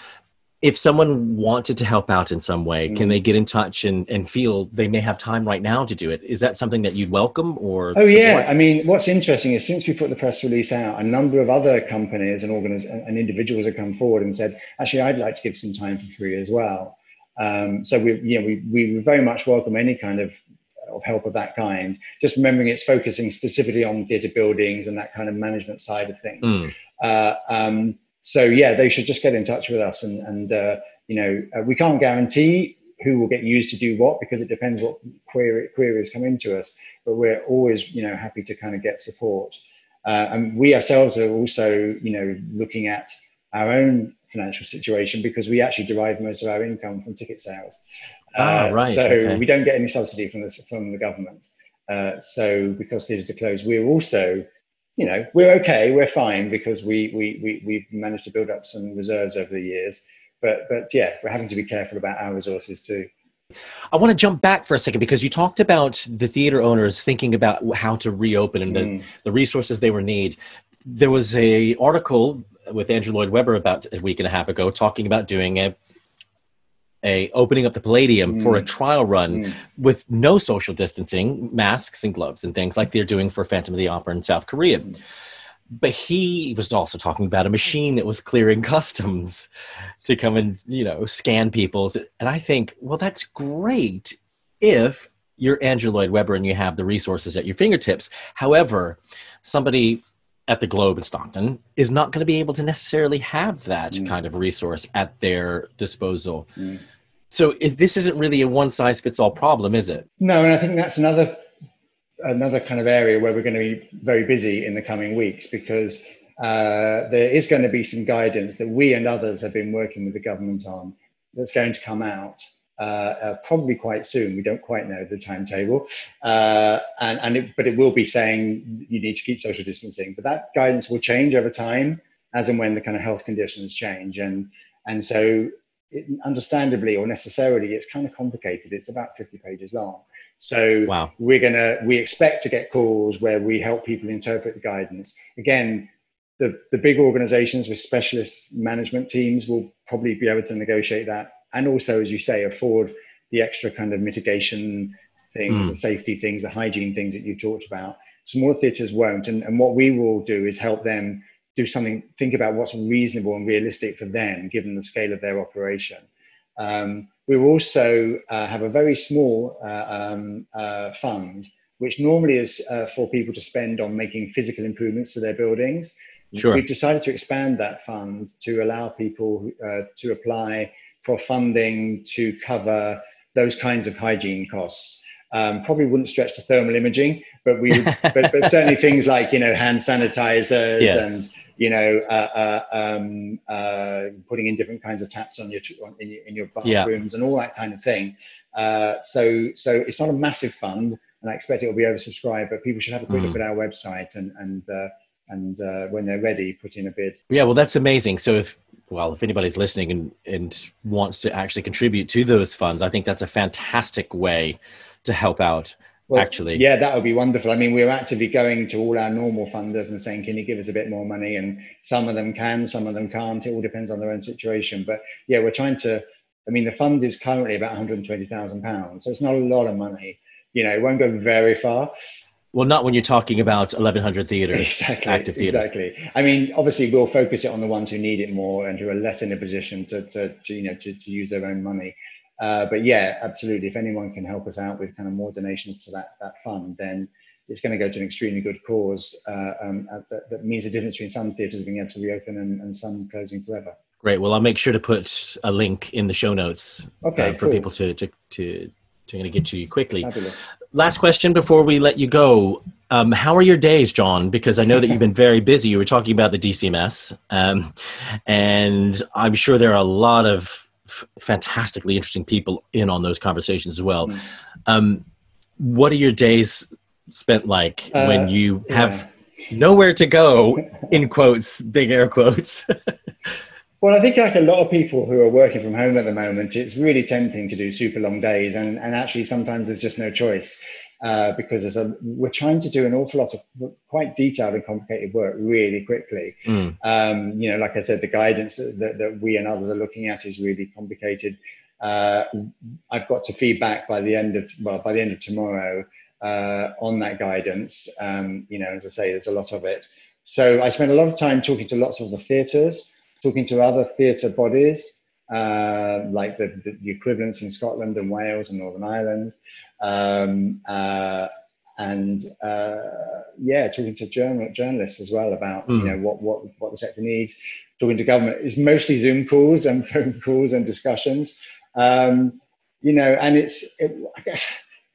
If someone wanted to help out in some way, can they mm. get in touch and, and feel they may have time right now to do it? Is that something that you'd welcome or? Oh support? yeah, I mean, what's interesting is since we put the press release out, a number of other companies and organiz- and individuals have come forward and said, actually, I'd like to give some time for free as well. Um, so we, you know, we we very much welcome any kind of of help of that kind. Just remembering it's focusing specifically on theatre buildings and that kind of management side of things. Mm. Uh, um, so yeah, they should just get in touch with us. And, and uh, you know, uh, we can't guarantee who will get used to do what because it depends what query, queries come into us. But we're always, you know, happy to kind of get support. Uh, and we ourselves are also, you know, looking at our own financial situation because we actually derive most of our income from ticket sales. Ah, uh, right. So okay. we don't get any subsidy from the from the government. Uh, so because theatres are closed, we're also you know, we're okay, we're fine because we we we we've managed to build up some reserves over the years. But but yeah, we're having to be careful about our resources too. I want to jump back for a second because you talked about the theater owners thinking about how to reopen and mm. the, the resources they were need. There was a article with Andrew Lloyd Webber about a week and a half ago talking about doing a a opening up the Palladium mm. for a mm. trial run mm. with no social distancing, masks and gloves and things like they're doing for Phantom of the Opera in South Korea. Mm. But he was also talking about a machine that was clearing customs to come and you know scan people's. And I think, well, that's great if you're Andrew Lloyd Webber and you have the resources at your fingertips. However, somebody at the Globe in Stockton is not going to be able to necessarily have that mm. kind of resource at their disposal. Mm. So if this isn't really a one size fits all problem, is it? No, and I think that's another another kind of area where we're going to be very busy in the coming weeks because uh, there is going to be some guidance that we and others have been working with the government on that's going to come out uh, uh, probably quite soon. We don't quite know the timetable, uh, and, and it, but it will be saying you need to keep social distancing. But that guidance will change over time as and when the kind of health conditions change, and and so it, understandably or necessarily, it's kind of complicated. It's about fifty pages long. So wow. we're gonna we expect to get calls where we help people interpret the guidance. Again, the, the big organizations with specialist management teams will probably be able to negotiate that and also, as you say, afford the extra kind of mitigation things, mm. the safety things, the hygiene things that you talked about. Small theatres won't. And, and what we will do is help them do something, think about what's reasonable and realistic for them, given the scale of their operation. Um, we will also uh, have a very small uh, um, uh, fund, which normally is uh, for people to spend on making physical improvements to their buildings. Sure. We've decided to expand that fund to allow people uh, to apply for funding to cover those kinds of hygiene costs. Um, probably wouldn't stretch to thermal imaging, but we, but, but, certainly things like you know hand sanitizers yes. and you know uh, uh, um, uh, putting in different kinds of taps on your in your, in your bathrooms yeah. and all that kind of thing. Uh, so so it's not a massive fund, and I expect it will be oversubscribed, but people should have a quick mm. look at our website and and uh, and uh, when they're ready, put in a bid. Yeah, well, that's amazing. So if well, if anybody's listening and, and wants to actually contribute to those funds, I think that's a fantastic way to help out. Well, actually, yeah, that would be wonderful. I mean, we're actively going to all our normal funders and saying, "Can you give us a bit more money?" And some of them can, some of them can't. It all depends on their own situation. But yeah, we're trying to. I mean, the fund is currently about 120,000 pounds, so it's not a lot of money. You know, it won't go very far. Well, not when you're talking about 1,100 theaters, Exactly. active theaters. Exactly. I mean, obviously, we'll focus it on the ones who need it more and who are less in a position to, to, to you know, to, to use their own money. Uh, but yeah, absolutely. If anyone can help us out with kind of more donations to that that fund, then it's going to go to an extremely good cause uh, um, uh, that, that means the difference between some theatres being able to reopen and, and some closing forever. Great. Well, I'll make sure to put a link in the show notes Okay, uh, for cool. people to to to to kind of get to you quickly. Fabulous. Last question before we let you go. Um, how are your days, John? Because I know that you've been very busy. You were talking about the DCMS, um, and I'm sure there are a lot of f- fantastically interesting people in on those conversations as well. Mm. Um, what are your days spent like Uh, when you have nowhere to go? In quotes, big air quotes. Well, I think like a lot of people who are working from home at the moment, it's really tempting to do super long days, and, and actually sometimes there's just no choice uh, because there's a, we're trying to do an awful lot of quite detailed and complicated work really quickly. Mm. Um, you know, like I said, the guidance that, that we and others are looking at is really complicated. Uh, I've got to feedback by the end of well by the end of tomorrow uh, on that guidance. Um, you know, as I say, there's a lot of it. So I spent a lot of time talking to lots of the theatres talking to other theatre bodies, uh, like the, the, the, equivalents in Scotland and Wales and Northern Ireland. Um, uh, and uh, yeah, talking to journal, journalists as well about Mm. you know what, what what the sector needs. Talking to government is mostly Zoom calls and phone calls and discussions. Um, you know, and it's it,